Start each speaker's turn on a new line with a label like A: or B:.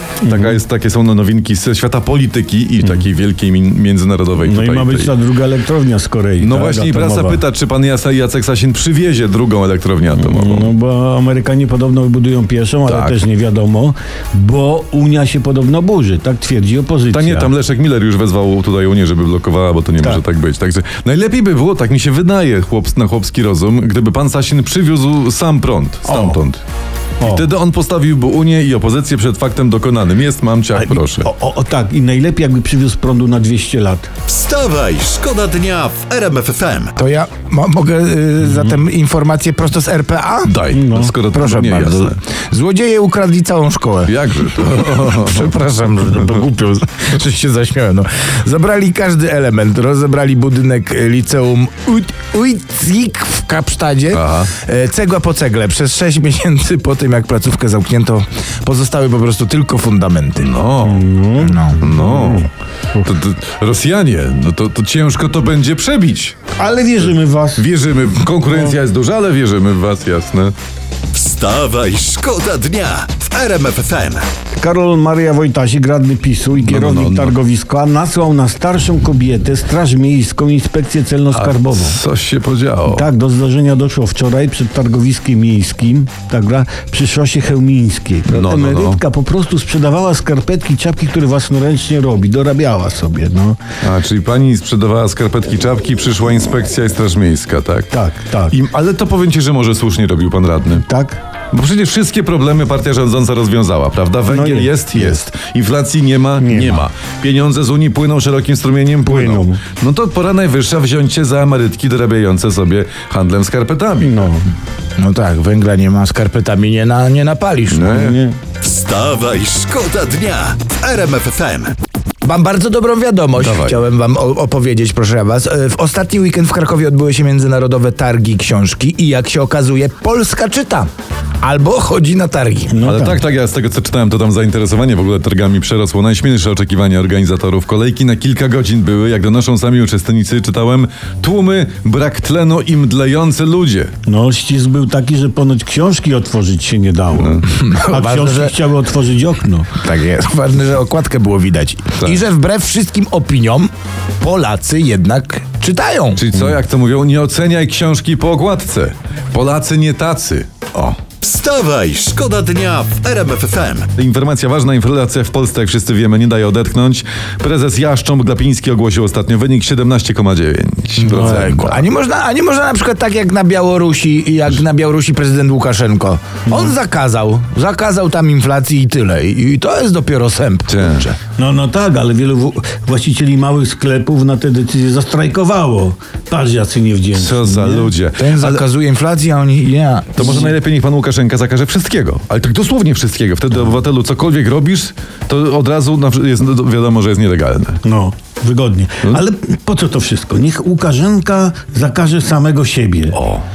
A: Taka jest, takie są no, nowinki ze świata polityki i takiej wielkiej min- międzynarodowej.
B: Mhm. No i
A: tutaj,
B: ma być
A: tej.
B: ta druga elektrownia z Korei.
A: No
B: tak,
A: właśnie, i prasa
B: atomowa.
A: pyta, czy pan Jasa- Jacek Sasin przywiezie drugą elektrownię atomową.
B: No bo Amerykanie podobno budują pierwszą, ale
A: Tak.
B: też nie wiadomo, bo Unia się podobno burzy, tak twierdzi opozycja.
A: Ta nie, tam Leszek Miller już wezwał tutaj Unię, żeby blokowała, bo to nie może tak być. Także najlepiej by było, tak mi się wydaje, chłops, na chłopski rozum, gdyby pan Sasin przywiózł sam prąd stamtąd.
B: O.
A: I wtedy on postawiłby Unię i opozycję przed faktem dokonanym. Jest, mam cię, proszę.
B: O, o, o tak, i najlepiej jakby przywiózł prądu na 200 lat.
C: Wstawaj, szkoda dnia w RMF FM.
D: To ja mo- mogę y, zatem informację prosto z RPA?
A: Mhm. Daj, skoro
D: Proszę
A: to nie
D: bardzo.
A: jasne.
D: Złodzieje ukradli całą szkołę.
A: Jakże to?
D: Przepraszam, że to głupio, że się zaśmiałem. No. Zabrali każdy element. Rozebrali budynek e, liceum Uit- Uitzik w Kapsztadzie.
A: Aha.
D: E, Cegła po cegle. Przez sześć miesięcy po tym, jak placówkę zamknięto, pozostały po prostu tylko fundamenty.
A: No,
D: No.
A: no. To, to, Rosjanie, no to, to ciężko to będzie przebić.
B: Ale wierzymy w was.
A: Wierzymy, konkurencja jest duża, ale wierzymy w was, jasne.
C: Wstawaj, szkoda dnia w RMF FM.
B: Karol Maria Wojtasik, radny PiSu i kierownik
A: no, no.
B: targowiska nasłał na starszą kobietę Straż Miejską Inspekcję Celno-Skarbową.
A: Coś się podziało.
B: Tak, do zdarzenia doszło wczoraj przed targowiskiem miejskim, tak, gra, przy szosie chełmińskiej.
A: No, no, no.
B: Emerytka po prostu sprzedawała skarpetki, czapki, które własnoręcznie robi, dorabiała sobie, no.
A: A, czyli pani sprzedawała skarpetki, czapki, przyszła inspekcja i straż miejska, tak?
B: Tak, tak.
A: I, ale to powiem ci, że może słusznie robił pan radny.
B: Tak?
A: Bo przecież wszystkie problemy partia rządząca rozwiązała, prawda? Węgiel
B: nie.
A: jest, jest. Inflacji nie ma, nie,
B: Nie
A: ma.
B: ma.
A: Pieniądze z Unii płyną szerokim strumieniem, płyną.
B: Płyną.
A: No to pora najwyższa wziąć się za emerytki dorabiające sobie handlem skarpetami.
B: No.
D: No tak, węgla nie ma, skarpetami nie, na, nie napalisz. No.
A: Nie?
B: Nie.
C: Wstawaj, szkoda dnia w RMF FM.
D: Mam bardzo dobrą wiadomość.
A: Dawaj.
D: Chciałem wam o- opowiedzieć, proszę was. E, W ostatni weekend w Krakowie odbyły się międzynarodowe targi książki i jak się okazuje, Polska czyta. Albo chodzi na targi.
A: Ale tak. tak, ja z tego co czytałem, to tam zainteresowanie w ogóle targami przerosło najśmielsze oczekiwania organizatorów. Kolejki na kilka godzin były, jak donoszą sami uczestnicy, czytałem, tłumy, brak tlenu i mdlejący ludzie.
B: No, ścisk był taki, że ponoć książki otworzyć się nie dało.
A: No.
B: A
D: Ważne,
B: książki
D: że-
B: chciały otworzyć okno.
D: Tak jest. Tak. Ważne, że okładkę było widać. I że wbrew wszystkim opiniom, Polacy jednak czytają.
A: Czyli co, jak to mówią, nie oceniaj książki po okładce. Polacy nie tacy. O.
C: Wstawaj, szkoda dnia w RMF FM.
A: Informacja ważna, inflacja w Polsce, jak wszyscy wiemy, nie daje odetchnąć. Prezes Jaszcząb Glapiński ogłosił ostatnio wynik 17,9%.
D: Ojejku. A nie, można, a nie można na przykład tak jak na Białorusi, jak na Białorusi prezydent Łukaszenko. On zakazał, zakazał tam inflacji i tyle. I, i to jest dopiero sęp.
A: Cię.
B: No, no tak, ale wielu w- właścicieli małych sklepów na te decyzje zastrajkowało. Patrz, jacy niewdzięczni.
A: Co za
B: nie?
A: ludzie.
D: Ten zakazuje inflacji, a oni nie.
A: To może najlepiej niech pan Łukaszenka zakaże wszystkiego. Ale tak dosłownie wszystkiego. Wtedy obywatelu cokolwiek robisz, to od razu na- jest, no, wiadomo, że jest nielegalne.
B: No, wygodnie. Ale po co to wszystko? Niech Łukaszenka zakaże samego siebie.